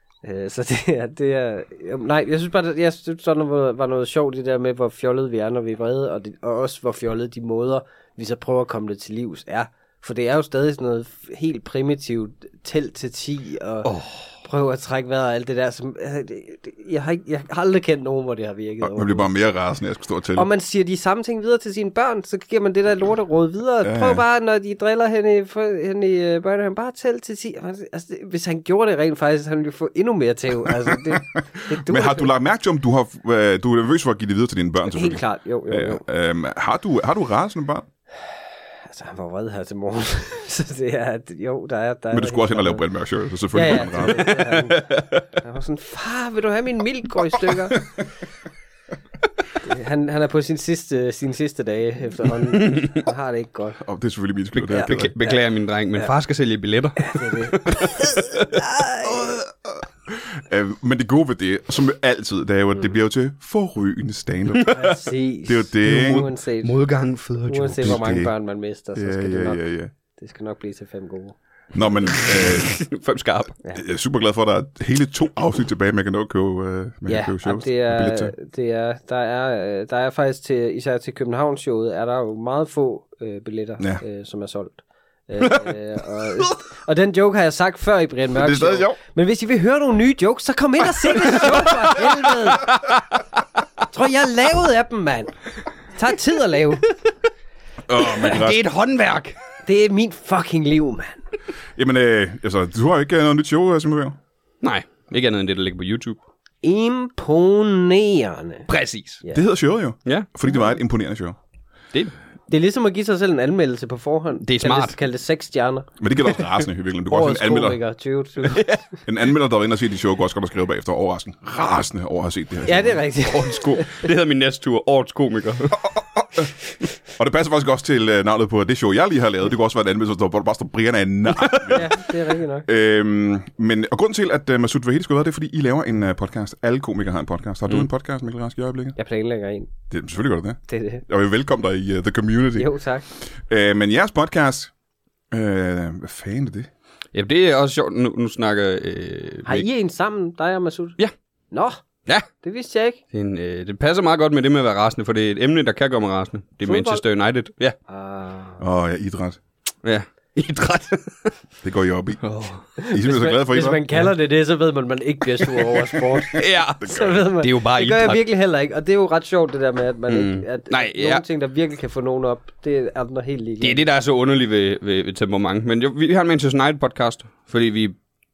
Øh, så det er... Det er jamen, nej, jeg synes bare, det, jeg synes, sådan var, var noget sjovt, det der med, hvor fjollet vi er, når vi er vrede, og, det, og også hvor fjollet de måder, vi så prøver at komme det til livs, er. For det er jo stadig sådan noget f- helt primitivt tæl til 10, og oh. prøv at trække vejret og alt det der. Som, altså, det, det, jeg, har ikke, jeg har aldrig kendt nogen, hvor det har virket. Og Man bliver bare mere rasende, jeg skal stå og tælle. Og man siger de samme ting videre til sine børn, så giver man det der lorteråd videre. Ja, ja. Ja. Prøv bare, når de driller hende i, for, hende i øh, børnehaven, bare tæl til 10. Altså, det- hvis han gjorde det rent faktisk, så han ville få endnu mere tæv. Altså, det, det duer Men har ikke. du lagt mærke til, om du, har, øh, du er nervøs for at give det videre til dine børn, Helt selvfølgelig? klart, jo, jo, jo. Øh, øhm, har, du, har du rasende børn? Altså, han var vred her til morgen. så det er, at- jo, der er... Der er Men du skulle også hen og lave brænd. Brent Mørk Show, så Ja, selvfølgelig ja. ja, ja. det- det er han. Han var sådan, far, vil du have min milk går i stykker? Det- han, han er på sin sidste, sin sidste dage efterhånden. Han har det ikke godt. Og det er selvfølgelig min skyld. Det er jeg ked af. Bek- beklager, min dreng, men far skal sælge billetter. Øh, men det gode ved det, som altid, det er jo, at Mm. det bliver jo til forrygende stand-up. Præcis. Det er jo det, ikke? Uanset, Modgang føder uanset hvor mange Det- børn man mister, så ja, skal det ja, nok, ja, ja. det skal nok blive til fem gode. Nå, men øh, Fem skarp. jeg er super glad for, at der er hele to afsnit tilbage, man kan nå at købe, øh, man Ja, kan købe jamen, shows. det og billet er, til. det er, der, er, øh, der er faktisk til, især til Københavnsshowet, er der jo meget få øh, billetter, Ja. ja. øh, som er solgt. øh, og, og den joke har jeg sagt før i Brian Mørk det er stadig Show. sjovt. Men hvis I vil høre nogle nye jokes, så kom ind og se det show for helvede. Tror jeg er lavet af dem, mand. Det tager tid at lave. Åh, men Det Rasmus, er et håndværk. Det er min fucking liv, mand. Jamen, øh, altså, du har jo ikke øh, noget nyt show, øh, Simon Væver. Nej, ikke andet end det, der ligger på YouTube. Imponerende. Præcis. Ja. Det hedder showet jo, Ja, fordi det var et imponerende show. det, Det er ligesom at give sig selv en anmeldelse på forhånd. Det er Kald smart. det, kald det seks stjerner. Men det gælder også rasende, i virkeligheden. Du kan også Årets en anmelder, komiker 2020. en anmelder, der var inde og se dit show, kunne også godt have skrevet bagefter overraskende. Rasende over at have set det her show. ja, det er rigtigt. årets ko- det hedder min næste tur. Årets komiker. Og det passer faktisk også til øh, navnet på det show, jeg lige har lavet. Det kunne også være en anmeldelse, hvor der bare står Brian af en nar. ja, det er rigtigt nok. Øhm, men, og grunden til, at uh, Masud Vahedi skulle have været, det er, fordi I laver en uh, podcast. Alle komikere har en podcast. Har Mm. du en podcast, Mikkel Rask, i øjeblikket? Jeg planlægger en. Det, selvfølgelig gør du det. Det er det. Og velkommen dig i uh, The Community. Jo, tak. Øh, men jeres podcast... Øh, hvad fanden er det? Jamen, det er også sjovt, nu, nu snakker... Øh, Har med- I en sammen, dig og Masud? Ja. Nå, Ja, det vidste jeg ikke. det, er en, øh, det passer meget godt med det med at være rasende, for det er et emne, der kan gøre mig rasende. Det er Fodbold? Manchester United. Ja, Ah. Åh, oh, ja, idræt. ja. Idræt. Det går I op i. I oh. er simpelthen så glade for Hvis idræt. man kalder det det, så ved man, at man ikke bliver sur over sport. Ja, så ved man. Det er jo bare det gør jeg idræt. virkelig heller ikke, og det er jo ret sjovt det der med, at man Mm. ikke, at Nej, Nej, nogle ja. ting, der virkelig kan få nogen op, det er andre helt ligeglade. det er det, der er så underligt ved, ved, ved temperament. Men jo, vi har en Manchester United-podcast, fordi vi...